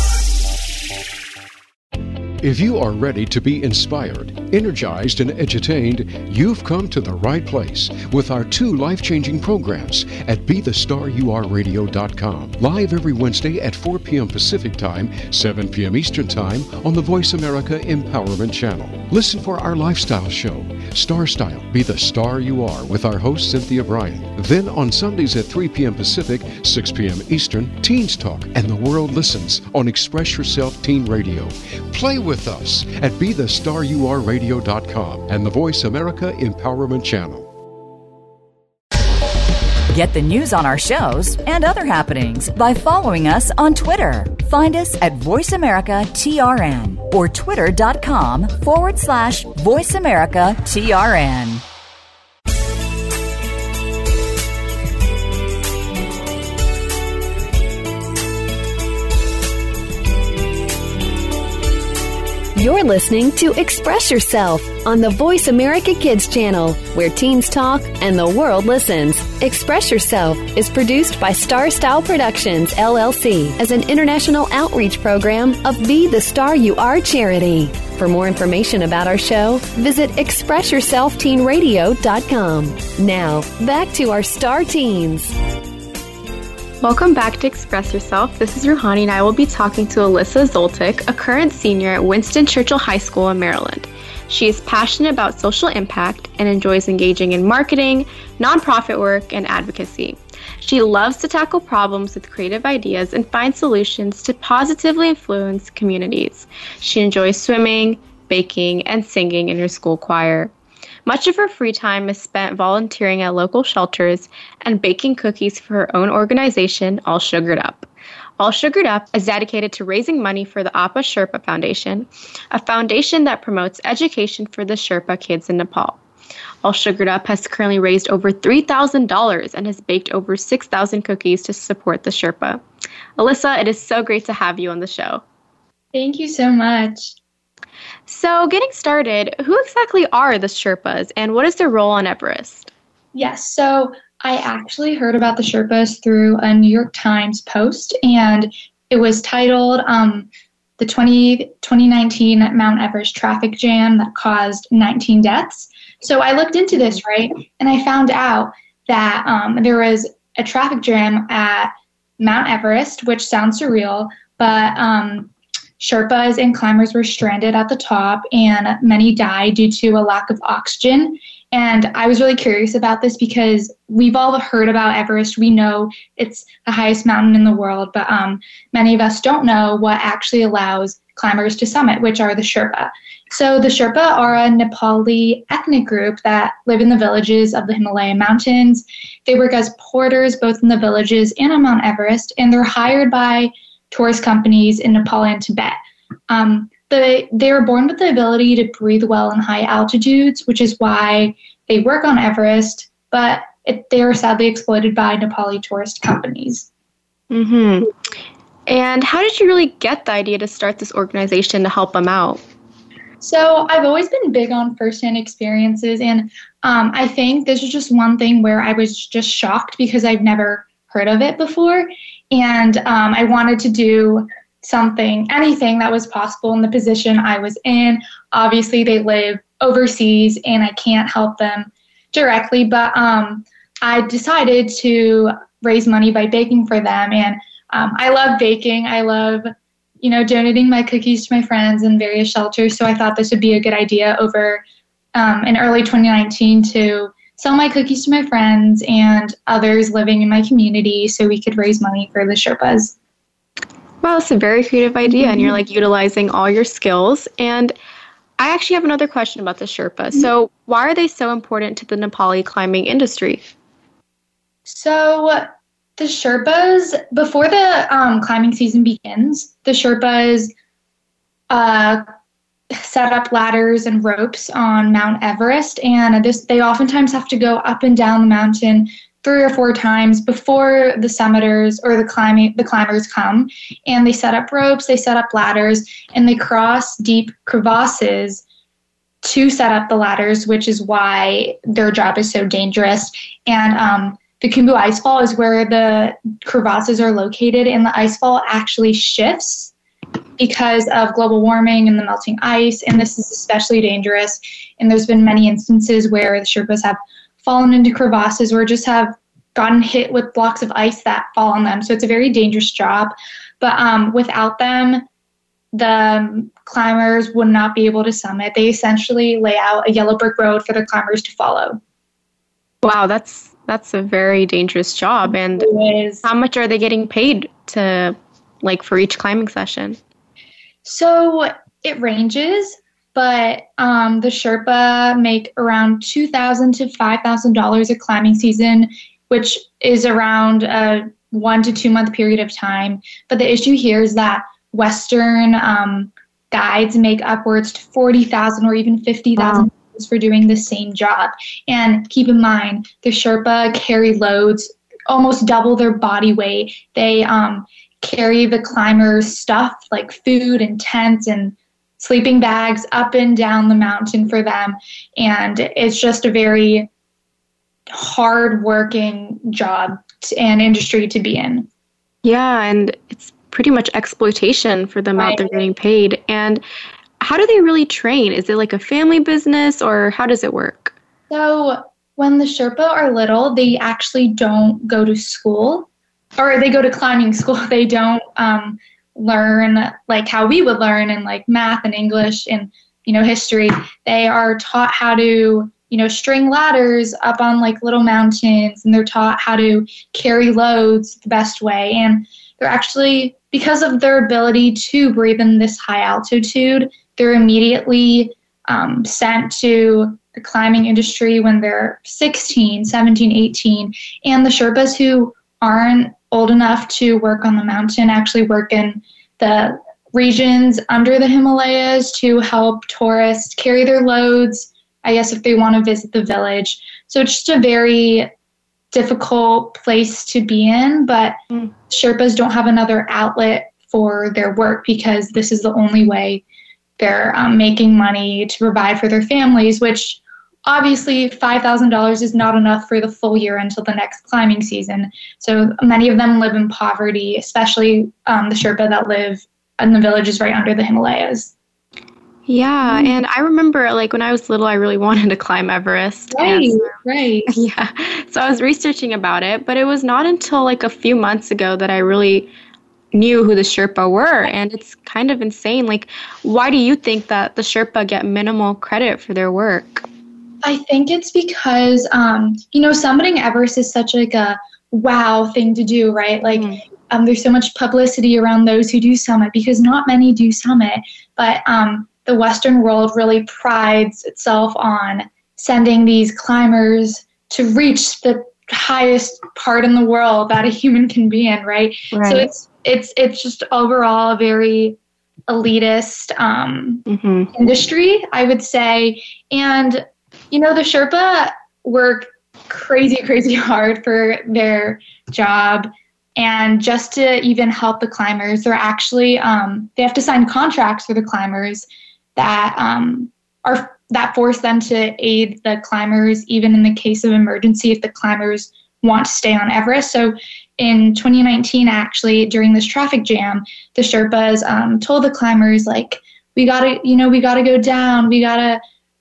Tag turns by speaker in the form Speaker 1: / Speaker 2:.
Speaker 1: If you are ready to be inspired, energized, and entertained, you've come to the right place with our two life changing programs at BeTheStarYouAreRadio.com. Live every Wednesday at 4 p.m. Pacific Time, 7 p.m. Eastern Time on the Voice America Empowerment Channel. Listen for our lifestyle show, Star Style Be the Star You Are, with our host Cynthia Bryan. Then on Sundays at 3 p.m. Pacific, 6 p.m. Eastern, Teens Talk and the World Listens on Express Yourself Teen Radio. Play with us at BeTheStarYouAreRadio.com and the Voice America Empowerment Channel.
Speaker 2: Get the news on our shows and other happenings by following us on Twitter. Find us at VoiceAmericaTRN or twitter.com forward slash VoiceAmericaTRN.
Speaker 3: You're listening to Express Yourself on the Voice America Kids channel, where teens talk and the world listens. Express Yourself is produced by Star Style Productions, LLC, as an international outreach program of Be the Star You Are charity. For more information about our show, visit ExpressYourselfTeenRadio.com. Now, back to our star teens.
Speaker 4: Welcome back to Express Yourself. This is Ruhani, and I will be talking to Alyssa Zoltik, a current senior at Winston Churchill High School in Maryland. She is passionate about social impact and enjoys engaging in marketing, nonprofit work, and advocacy. She loves to tackle problems with creative ideas and find solutions to positively influence communities. She enjoys swimming, baking, and singing in her school choir. Much of her free time is spent volunteering at local shelters and baking cookies for her own organization, All Sugared Up. All Sugared Up is dedicated to raising money for the Apa Sherpa Foundation, a foundation that promotes education for the Sherpa kids in Nepal. All Sugared Up has currently raised over $3,000 and has baked over 6,000 cookies to support the Sherpa. Alyssa, it is so great to have you on the show.
Speaker 5: Thank you so much.
Speaker 4: So, getting started, who exactly are the Sherpas and what is their role on Everest?
Speaker 5: Yes, so I actually heard about the Sherpas through a New York Times post, and it was titled um, The 20, 2019 Mount Everest Traffic Jam That Caused 19 Deaths. So, I looked into this, right, and I found out that um, there was a traffic jam at Mount Everest, which sounds surreal, but um, Sherpas and climbers were stranded at the top, and many died due to a lack of oxygen. And I was really curious about this because we've all heard about Everest. We know it's the highest mountain in the world, but um, many of us don't know what actually allows climbers to summit, which are the Sherpa. So the Sherpa are a Nepali ethnic group that live in the villages of the Himalayan mountains. They work as porters both in the villages and on Mount Everest, and they're hired by tourist companies in Nepal and Tibet. Um, the, they were born with the ability to breathe well in high altitudes, which is why they work on Everest, but it, they are sadly exploited by Nepali tourist companies.
Speaker 4: Mm-hmm. And how did you really get the idea to start this organization to help them out?
Speaker 5: So I've always been big on firsthand experiences, and um, I think this is just one thing where I was just shocked because I've never heard of it before, and um, I wanted to do something, anything that was possible in the position I was in. Obviously, they live overseas, and I can't help them directly, but um, I decided to raise money by baking for them, and um, I love baking. I love you know, donating my cookies to my friends in various shelters. So I thought this would be a good idea over um, in early 2019 to sell my cookies to my friends and others living in my community so we could raise money for the Sherpas.
Speaker 4: Wow, it's a very creative idea, mm-hmm. and you're like utilizing all your skills. And I actually have another question about the Sherpa. Mm-hmm. So, why are they so important to the Nepali climbing industry?
Speaker 5: So, the Sherpas, before the um, climbing season begins, the Sherpas uh, set up ladders and ropes on Mount Everest, and this they oftentimes have to go up and down the mountain three or four times before the summiters or the climbing the climbers come. And they set up ropes, they set up ladders, and they cross deep crevasses to set up the ladders, which is why their job is so dangerous. And um, the Khumbu Icefall is where the crevasses are located, and the icefall actually shifts because of global warming and the melting ice, and this is especially dangerous. And there's been many instances where the Sherpas have fallen into crevasses or just have gotten hit with blocks of ice that fall on them. So it's a very dangerous job. But um, without them, the climbers would not be able to summit. They essentially lay out a yellow brick road for the climbers to follow.
Speaker 4: Wow, that's that's a very dangerous job. And how much are they getting paid to like for each climbing session?
Speaker 5: So it ranges, but um, the Sherpa make around two thousand to five thousand dollars a climbing season, which is around a one to two month period of time. But the issue here is that Western um, guides make upwards to forty thousand or even fifty thousand wow. for doing the same job. And keep in mind, the Sherpa carry loads almost double their body weight. They um, carry the climbers' stuff like food and tents and sleeping bags up and down the mountain for them. And it's just a very hard working job and industry to be in.
Speaker 4: Yeah, and it's pretty much exploitation for the amount right. they're getting paid. And how do they really train? Is it like a family business or how does it work?
Speaker 5: So, when the Sherpa are little, they actually don't go to school or they go to climbing school. They don't um, learn like how we would learn in like math and English and you know history. They are taught how to you know string ladders up on like little mountains, and they're taught how to carry loads the best way. And they're actually because of their ability to breathe in this high altitude, they're immediately um, sent to the climbing industry when they're 16, 17, 18, and the Sherpas who aren't old enough to work on the mountain actually work in the regions under the Himalayas to help tourists carry their loads, I guess, if they want to visit the village. So it's just a very difficult place to be in, but mm. Sherpas don't have another outlet for their work because this is the only way they're um, making money to provide for their families, which obviously $5,000 is not enough for the full year until the next climbing season. So many of them live in poverty, especially um, the Sherpa that live in the villages right under the Himalayas.
Speaker 4: Yeah, and I remember like when I was little, I really wanted to climb Everest.
Speaker 5: Right, right.
Speaker 4: Yeah, so I was researching about it, but it was not until like a few months ago that I really knew who the Sherpa were, and it's kind of insane. Like, why do you think that the Sherpa get minimal credit for their work?
Speaker 5: I think it's because, um, you know, summiting Everest is such like a wow thing to do, right? Like, mm. um, there's so much publicity around those who do summit because not many do summit, but um, the Western world really prides itself on sending these climbers to reach the highest part in the world that a human can be in, right? right. So it's it's it's just overall a very elitist um, mm-hmm. industry, I would say, and you know, the Sherpa work crazy, crazy hard for their job. And just to even help the climbers, they're actually um, they have to sign contracts for the climbers that um, are that force them to aid the climbers, even in the case of emergency, if the climbers want to stay on Everest. So in 2019, actually, during this traffic jam, the Sherpas um, told the climbers like, "We gotta, you know, we gotta go down. We gotta